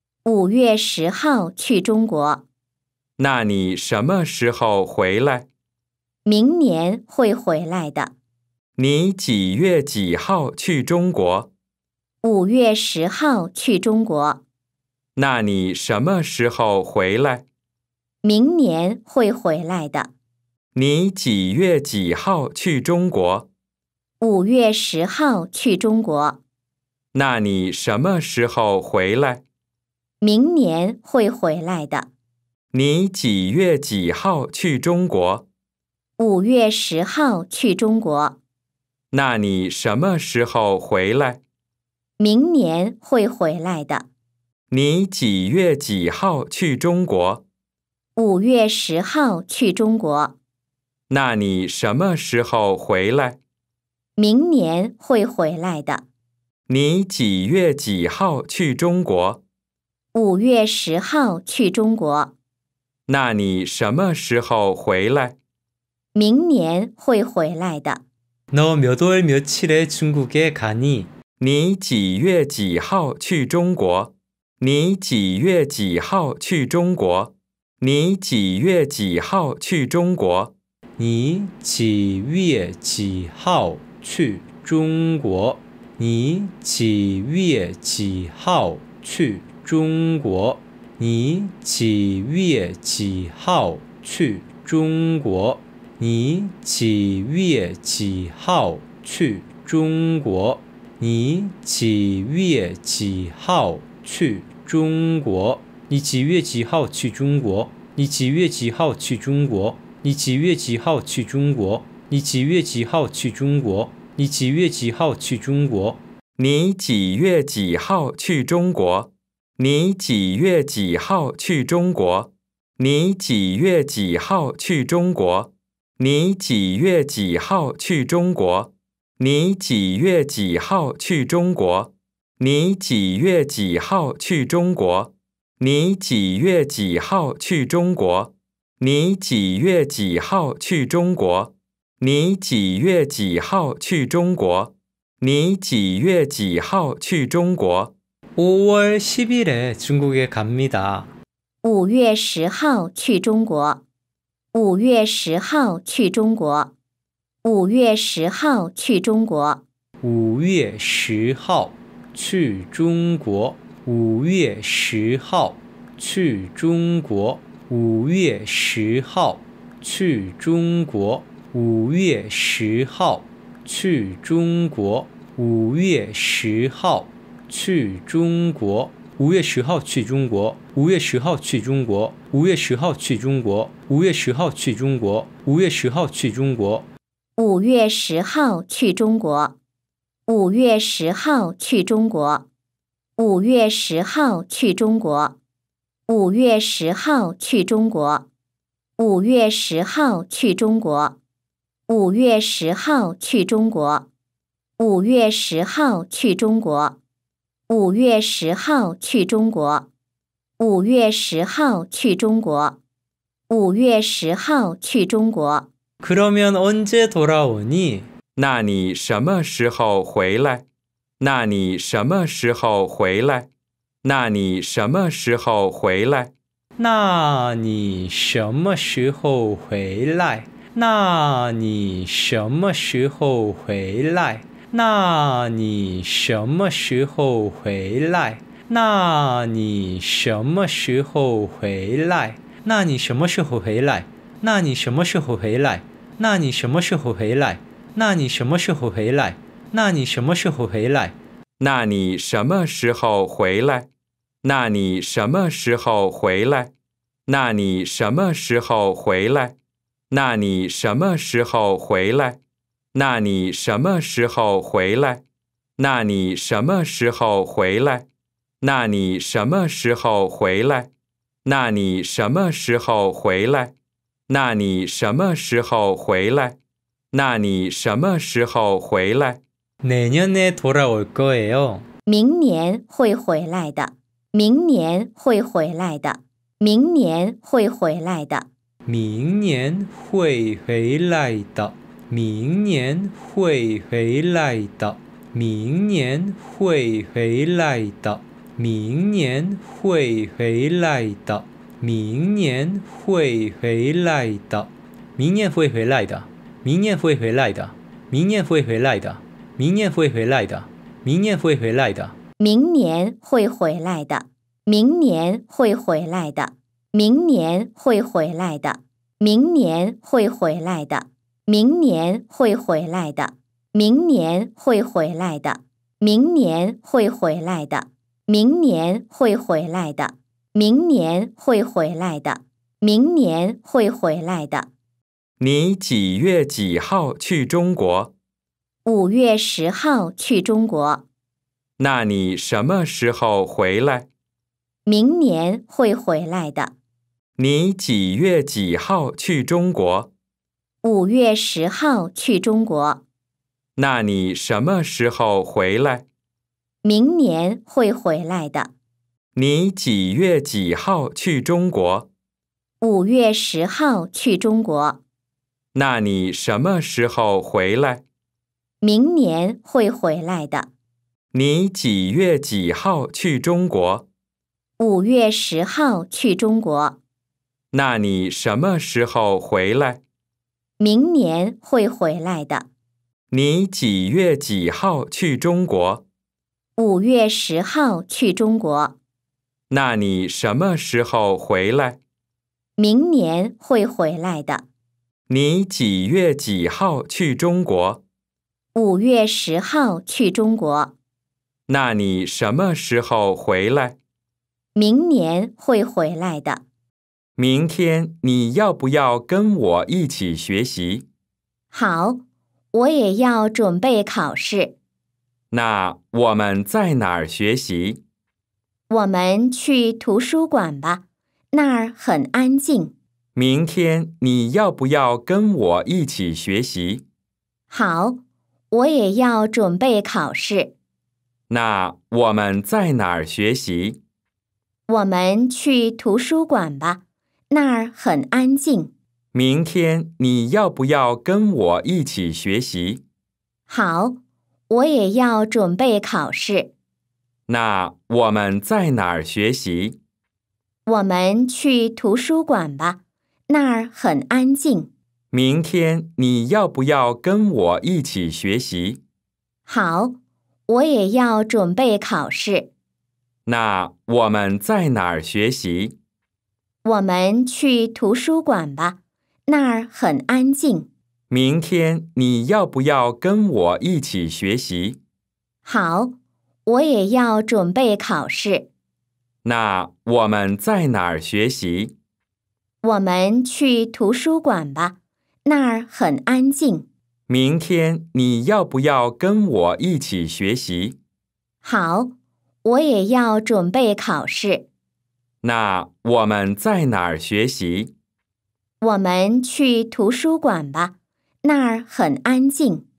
五月十号去中国，那你什么时候回来？明年会回来的。你几月几号去中国？五月十号去中国，那你什么时候回来？明年会回来的。你几月几号去中国？五月十号去中国，那你什么时候回来？明年会回来的。你几月几号去中国？五月十号去中国，那你什么时候回来？明年会回来的。你几月几号去中国？五月十号去中国，那你什么时候回来？明年会回来的。你几月几号去中国？五月十号去中国。那你什么时候回来？明年会回来的。那我明天起来去中国看你你几月几号去中国？你几月几号去中国？你几月几号去中国？你几月几号去中国？你几月几号去中国？你几月几号去中国？你几月几号去中国？你几月几号去中国？你几月几号去中国？你几月几号去中国？你几月几号去中国？你几月几号去中国？你几月几号去中国？你几月几号去中国？你几月几号去中国？你几月几号去中国？你几月几号去中国？你几月几号去中国？你几月几号去中国？你几月几号去中国？你几月几号去中国？你几月几号去中国你几月几号去中国？你几月几号去中国？오월십일에중국에갑니 다。 五月十号去中国。五月十号去中国。五月十号去中国。五月十号去中国。五月十号去中国。五月十号去中国。五月十号去中国。五月十号去中国。五月十号去中国。五月十号去中国。五月十号去中国。五月十号去中国。五月十号去中国。五月十号去中国，五月十号去中国，五月十号去中国，五月十号去中国，五月十号去中国，五月十号去中国，五月十号去中国，五月十号去中国，五月十号去中国，五月十号去中国。그러면언제돌아오 니？ 那你什么时候回来？那你什么时候回来？那你什么时候回来？那你什么时候回来？那你什么时候回来？那你什么时候回来？那你什么时候回来？那你什么时候回来？那你什么时候回来？那你什么时候回来？那你什么时候回来？那你什么时候回来？那你什么时候回来？那你什么时候回来？那你什么时候回来？那你什么时候回来？那你什么时候回来？那你什么时候回来？那你什么时候回来？那你什么时候回来？那你什么时候回来？明年会回来的。明年会回来的。明年会回来的。明年会回来的，明年会回来的，明年会回来的，明年会回来的，明年会回来的，明年会回来的，明年会回来的，明年会回来的，明年会回来的，明年会回来的，明年会回来的，明年会回来的，明年会回来的，明年会回来的，明年会回来的，明年会回来的，明年会回来的，明年会回来的，明年会回来的，明年会回来的。你几月几号去中国？五月十号去中国，那你什么时候回来？明年会回来的。你几月几号去中国？五月十号去中国，那你什么时候回来？明年会回来的。你几月几号去中国？五月十号去中国，那你什么时候回来？明年会回来的。你几月几号去中国？五月十号去中国，那你什么时候回来？明年会回来的。你几月几号去中国？五月十号去中国，那你什么时候回来？明年会回来的。你几月几号去中国？五月十号去中国，那你什么时候回来？明年会回来的。明天你要不要跟我一起学习？好，我也要准备考试。那我们在哪儿学习？我们去图书馆吧，那儿很安静。明天你要不要跟我一起学习？好，我也要准备考试。那我们在哪儿学习？我们去图书馆吧，那儿很安静。明天你要不要跟我一起学习？好，我也要准备考试。那我们在哪儿学习？我们去图书馆吧，那儿很安静。明天你要不要跟我一起学习？好，我也要准备考试。那我们在哪儿学习？我们去图书馆吧，那儿很安静。明天你要不要跟我一起学习？好，我也要准备考试。那我们在哪儿学习？我们去图书馆吧，那儿很安静。明天你要不要跟我一起学习？好，我也要准备考试。那我们在哪儿学习？我们去图书馆吧，那儿很安静。